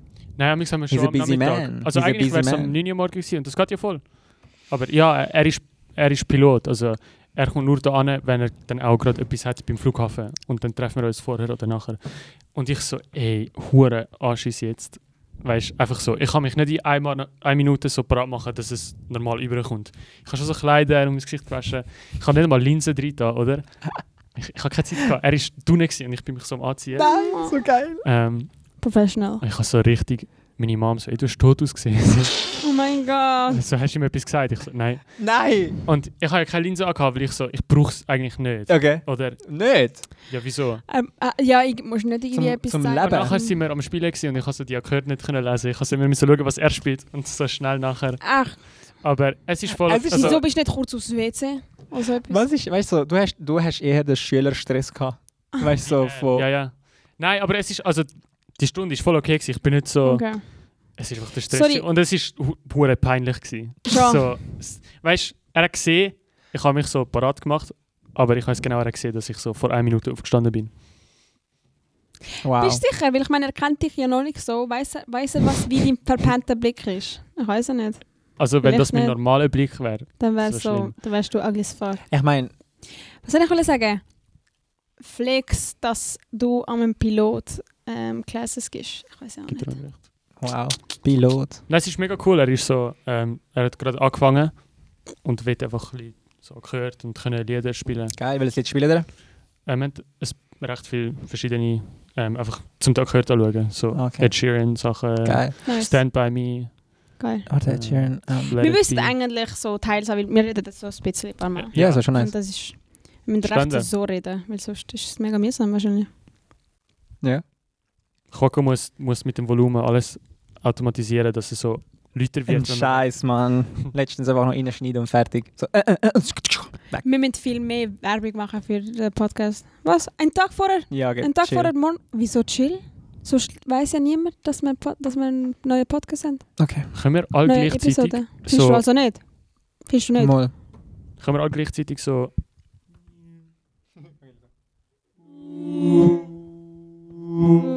Nein, manchmal haben wir He's schon a am busy Nachmittag. man. Also He's a eigentlich busy wäre es am man. 9 Uhr morgens gewesen und das geht ja voll. Aber ja, er ist, er ist Pilot, also er kommt nur da an, wenn er dann auch gerade etwas hat beim Flughafen und dann treffen wir uns vorher oder nachher. Und ich so, ey, hure Anschiss jetzt. Weißt einfach so. Ich kann mich nicht in einer eine Minute so parat machen, dass es normal überkommt. Ich habe schon so Kleider um mein Gesicht waschen. Ich habe nicht mal Linsen drin, da, oder? Ich, ich habe keine Zeit gehabt. Er ist drinnen gewesen und ich bin mich so am Anziehen. Nein, so geil. Ähm, Professional. ich habe so richtig meine Mom so, ey, du hast tot ausgesehen. Sie Oh mein Gott. so, hast du ihm etwas gesagt? Ich so, nein. Nein. Und ich habe ja keine Linse angehabt, weil ich so, ich brauche es eigentlich nicht. Okay. Oder, Nicht. ja, wieso? Ähm, äh, ja, ich muss nicht irgendwie Zum- etwas zum sagen. Leben. Und nachher sind wir am Spielen gewesen und ich habe so die Akkorde nicht können lesen. Ich musste immer müssen schauen, was er spielt und so schnell nachher. Ach, Aber es ist voll... Es ist also, wieso bist du nicht kurz aus dem WC? Oder so Also etwas? Was ist, weißt du, du hast, du hast eher den Schülerstress gehabt. Weißt du, so von. äh, ja, ja. Nein, aber es ist, also, die Stunde ist voll okay gewesen. Ich bin nicht so... Okay. Es ist einfach der Stress. Sorry. gewesen. Und es ist hu- hure peinlich gewesen. Schon. So, s- weißt, er hat gesehen, ich habe mich so parat gemacht, aber ich weiß genau, er hat gesehen, dass ich so vor einer Minute aufgestanden bin. Wow. Bist du sicher? Weil ich meine, er kennt dich ja noch nicht so. Weiß er, weiss er was wie dein verpennter Blick ist? Ich weiß es nicht. Also wenn Vielleicht das mein nicht. normaler Blick wäre. Dann wär's So so, schlimm. dann wärst du ugly as fuck. Ich meine, Was soll ich wollen sagen? Flex, dass du an einem Pilot ähm, Classes gibst. Ich weiß auch nicht. Genau. Nein, wow. Pilot. es ist mega cool. Er ist so, ähm, er hat gerade angefangen und wird einfach ein bisschen so gehört und können Lieder spielen. Geil, welches Lied spielen wir? äh, wir haben es recht viele verschiedene, ähm, einfach zum Tag gehört anschauen. So Ah, Okay. Ed Sheeran, Sachen, Geil. Nice. Stand By Me, Geil. Warte, Ed Sheeran. ähm, Let Wir It wissen Be. eigentlich so teils, weil wir reden das so ein bisschen ein paar Mal. Ja, das ist schon Und nice. das ist, wir müssen Spannend. recht so reden, weil sonst ist es mega mühsam wahrscheinlich. Coco muss, muss mit dem Volumen alles automatisieren, dass es so Leute wird. Ein wenn man- Scheiß, Mann. Letztens einfach noch reinschneiden und fertig. So, äh, äh, äh, weg. Wir müssen viel mehr Werbung machen für den Podcast. Was? Ein Tag vorher? Ja, ge- Ein Tag chill. vorher morgen? Wieso chill? So weiß ja niemand, dass wir, einen Pod- dass wir einen neuen Podcast haben. Okay, Können wir alle Neue gleichzeitig, Episode. Findest so- du also nicht? Findest du nicht? mal. können wir alle gleichzeitig so.